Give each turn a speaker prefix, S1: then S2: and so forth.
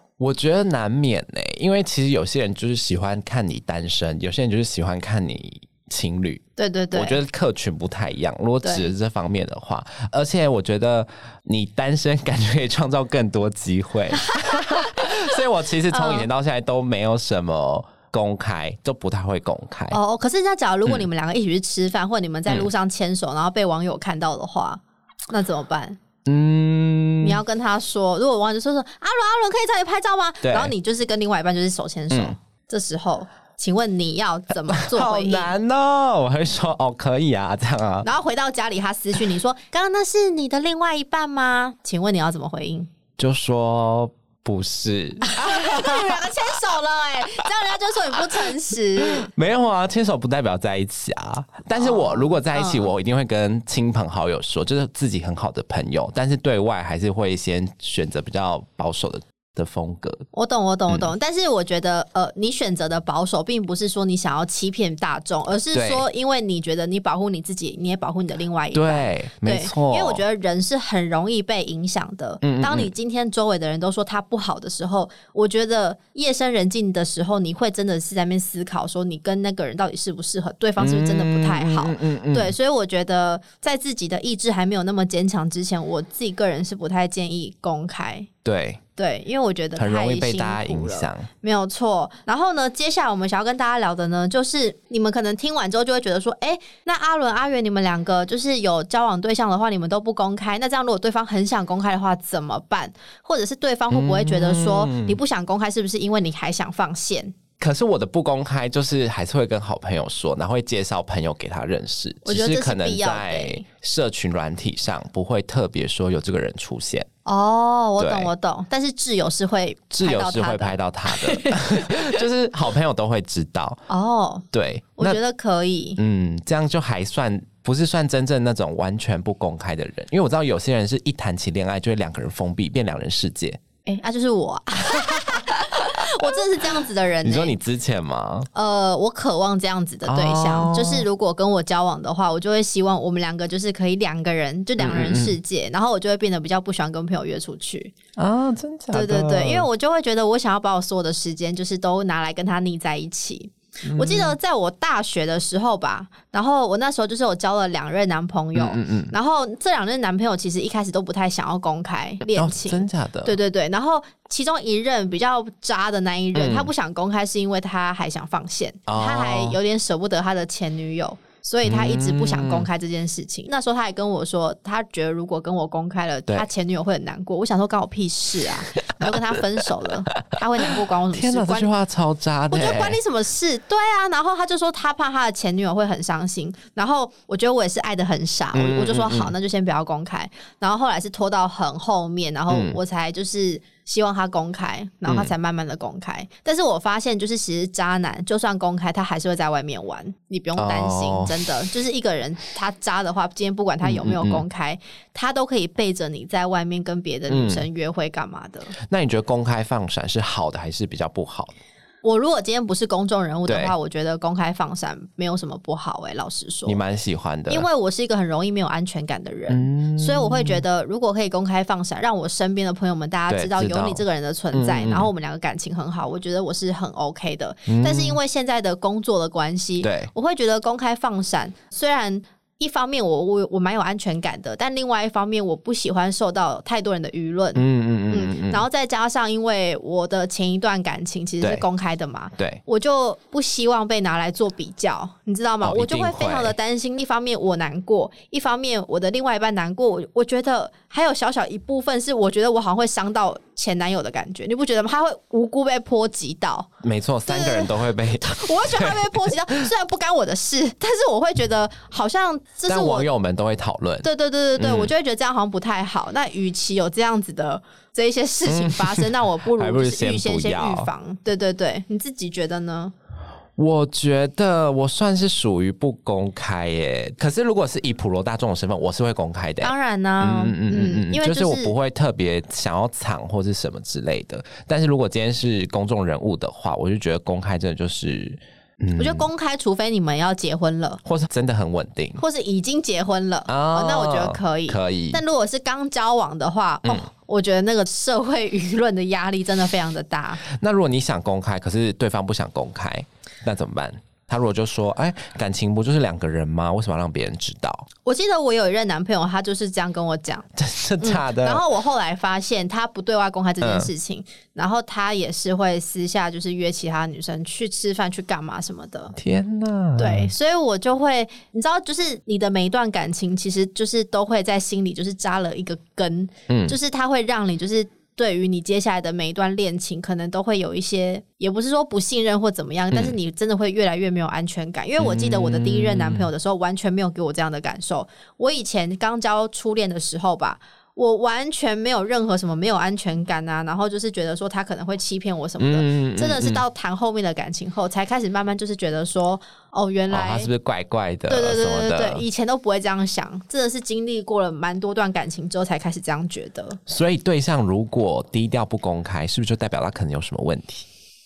S1: 我觉得难免呢、因为其实有些人就是喜欢看你单身，有些人就是喜欢看你情侣。
S2: 对对对，
S1: 我觉得客群不太一样。如果指这方面的话，而且我觉得你单身感觉可以创造更多机会， 所以我其实从以前到现在都没有什么公开，都不太会公开。
S2: 哦，可是那假如如果
S1: 嗯
S2: 你们两个一起去吃饭，或者你们在路上牵手，然后被网友看到的话，那怎么办？
S1: 嗯，
S2: 你要跟他说，如果网友就说说啊阿伦阿伦可以找你拍照吗？
S1: 对
S2: 然后你就是跟另外一半就是手牵手，
S1: 嗯
S2: 这时候请问你要怎么做
S1: 好
S2: 回应？
S1: 难哦，我会说哦，可以啊，这样啊。
S2: 然后回到家里，他私讯你说：“刚刚那是你的另外一半吗？”请问你要怎么回应？
S1: 就说不是，
S2: 你们两个牵手了、哎， 这样人家就说你不诚实。
S1: 没有啊，牵手不代表在一起啊。但是
S2: 哦
S1: 我如果在一起，
S2: 嗯
S1: 我一定会跟亲朋好友说，就是自己很好的朋友，但是对外还是会先选择比较保守的的风格。
S2: 我懂，我懂，我懂。但是我觉得，呃，你选择的保守，并不是说你想要欺骗大众，而是
S1: 对
S2: 说，因为你觉得你保护你自己，你也保护你的另外一半。
S1: 对，没
S2: 对
S1: 错。嗯
S2: 因为我觉得人是很容易被影响的。当你今天周围的人都说他不好的时候，我觉得夜深人静的时候，你会真的是在那边思考，说你跟那个人到底适不适合，对方是不是真的不太好。
S1: 嗯嗯嗯，
S2: 对，所以我觉得在自己的意志还没有那么坚强之前，我自己个人是不太建议公开。
S1: 对，
S2: 对，因为我觉得
S1: 很容
S2: 太
S1: 易被大家
S2: 辛苦
S1: 影
S2: 了
S1: 响。
S2: 没有错。然后呢，接下来我们想要跟大家聊的呢，就是你们可能听完之后就会觉得说，哎，那阿伦、阿元你们两个就是有交往对象的话，你们都不公开，那这样如果对方很想公开的话怎么办？或者是对方会不会觉得说、你不想公开，是不是因为你还想放线？
S1: 可是我的不公开，就是还是会跟好朋友说，然后会介绍朋友给他认识。
S2: 我
S1: 只
S2: 觉得这是
S1: 可能
S2: 必要的
S1: 在社群软体上不会特别说有这个人出现。
S2: 哦，我懂，
S1: 对
S2: 我懂。但是挚友是会
S1: 挚
S2: 拍
S1: 友
S2: 到
S1: 是
S2: 他
S1: 会
S2: 的
S1: 拍到他的， 就是好朋友都会知道。
S2: 哦，
S1: 对，
S2: 我
S1: 那
S2: 觉得可以。
S1: 嗯，这样就还算不是算真正那种完全不公开的人，因为我知道有些人是一谈起恋爱就会两个人封闭，变两人世界。
S2: 哎、那、就是我 啊，我真的是这样子的人、欸。
S1: 你说你之前吗？
S2: 呃，我渴望这样子的对象，
S1: 哦
S2: 就是如果跟我交往的话，我就会希望我们两个就是可以两个人，就两人世
S1: 嗯
S2: 界，然后我就会变得比较不喜欢跟朋友约出去。
S1: 啊，真假
S2: 对对对，因为我就会觉得我想要把我所有的时间就是都拿来跟他腻在一起。
S1: 嗯
S2: 我记得在我大学的时候吧，然后我那时候就是我交了两任男朋友，
S1: 嗯嗯
S2: 然后这两任男朋友其实一开始都不太想要公开恋
S1: 哦，
S2: 情，
S1: 真假的，
S2: 对对对，然后其中一任比较渣的那一任，
S1: 嗯
S2: 他不想公开，是因为他还想放线，
S1: 哦
S2: 他还有点舍不得他的前女友。所以他一直不想公开这件事情。那时候他还跟我说，他觉得如果跟我公开了，
S1: 嗯对
S2: 他前女友会很难过。我想说，关我屁事啊！我就跟他分手 了，他会难过关我什么
S1: 天
S2: 事？
S1: 哪，这
S2: 关
S1: 句话超渣的
S2: 我
S1: 欸。
S2: 觉得关你什么事？对啊，然后他就说他怕他的前女友会很伤心，然后我觉得我也是爱的很傻，
S1: 嗯
S2: 我我就说
S1: 嗯嗯
S2: 好，那就先不要公开。然后后来是拖到很后面，然后
S1: 嗯
S2: 我才就是希望他公开，然后他才慢慢的公
S1: 嗯
S2: 开。但是我发现就是其实渣男就算公开，他还是会在外面玩，你不用担心，
S1: 哦
S2: 真的就是一个人他渣的话，今天不管他有没有
S1: 嗯嗯嗯
S2: 公开，他都可以背着你在外面跟别的女
S1: 嗯
S2: 生约会干嘛的。
S1: 那你觉得公开放闪是好的还是比较不好的？
S2: 我如果今天不是公众人物的话，
S1: 对
S2: 我觉得公开放闪没有什么不好哎、老实说
S1: 你，蛮喜欢的，
S2: 因为我是一个很容易没有安全感的人，
S1: 嗯
S2: 所以我会觉得如果可以公开放闪，让我身边的朋友们大家
S1: 对
S2: 知道
S1: 知
S2: 有
S1: 道
S2: 你这个人的存在，
S1: 嗯嗯嗯
S2: 然后我们两个感情很好，我觉得我是很 OK 的。但是因为现在的工作的关系，
S1: 对
S2: 我会觉得公开放闪虽然。一方面我我我蛮有安全感的，但另外一方面我不喜欢受到太多人的舆论。
S1: 嗯嗯嗯
S2: 嗯，
S1: 嗯嗯，
S2: 然后再加上，因为我的前一段感情其实是
S1: 对
S2: 公开的嘛，
S1: 对，
S2: 我就不希望被拿来做比较，你知道吗？
S1: 哦
S2: 我就
S1: 一定
S2: 非常
S1: 会
S2: 的担心。一方面我难过，一方面我的另外一半难过。我我觉得还有小小一部分是，我觉得我好像会伤到前男友的感觉，你不觉得吗？他会无辜被波及到，
S1: 没错，三个人都会被，
S2: 我会觉得他被波及 到，虽然不干我的事，但是我会觉得好像 这是
S1: 但
S2: 我
S1: 网友们都会讨论。
S2: 对对对对对，
S1: 嗯
S2: 我就会觉得这样好像不太好。那与其有这样子的这一些事情发生，那我不
S1: 还不
S2: 如
S1: 如
S2: 就是预
S1: 先
S2: 先
S1: 不
S2: 先
S1: 要
S2: 预防。对对对，你自己觉得呢？
S1: 我觉得我算是属于不公开耶，可是如果是以普罗大众的身份，我是会公开的耶。
S2: 当然呢、
S1: 嗯嗯嗯嗯，
S2: 因为
S1: 就是
S2: 是
S1: 我不会特别想要藏或是什么之类的。但是如果今天是公众人物的话，我就觉得公开真的就是，嗯，
S2: 我觉得公开，除非你们要结婚了，
S1: 或是真的很稳定啊
S2: 或是已经结婚了，哦那我觉得可以。
S1: 可以。嗯
S2: 但如果是刚交往的话，哦，我觉得那个社会舆论的压力真的非常的 大。
S1: 那如果你想公开，可是对方不想公开，那怎么办？他如果就说：“哎，感情不就是两个人吗？为什么要让别人知道？
S2: 我记得我有一任男朋友，他就是这样跟我讲，
S1: 真的假的？”
S2: 嗯然后我后来发现他不对外公开这
S1: 嗯
S2: 件事情，然后他也是会私下就是约其他女生去吃饭、去干嘛什么的。
S1: 天哪！
S2: 对，所以我就会，你知道，就是你的每一段感情，其实就是都会在心里就是扎了一个根，
S1: 嗯
S2: 就是它会让你就是。对于你接下来的每一段恋情，可能都会有一些，也不是说不信任或怎么样，但是你真的会越来越没有安全感。因为我记得我的第一任男朋友的时候，完全没有给我这样的感受。我以前刚交初恋的时候吧，我完全没有任何什么没有安全感啊，然后就是觉得说他可能会欺骗我什么的。
S1: 嗯，嗯嗯
S2: 真的是
S1: 嗯
S2: 到谈后面的感情后，才开始慢慢就是觉得说，哦，原
S1: 哦，他
S2: 来、
S1: 是不是怪怪的？
S2: 对对对
S1: 什么
S2: 对对
S1: 的
S2: 对，以前都不会这样想，真的是经历过了蛮多段感情之后，才开始这样觉得。
S1: 所以对象如果低调不公开，是不是就代表他可能有什么问题？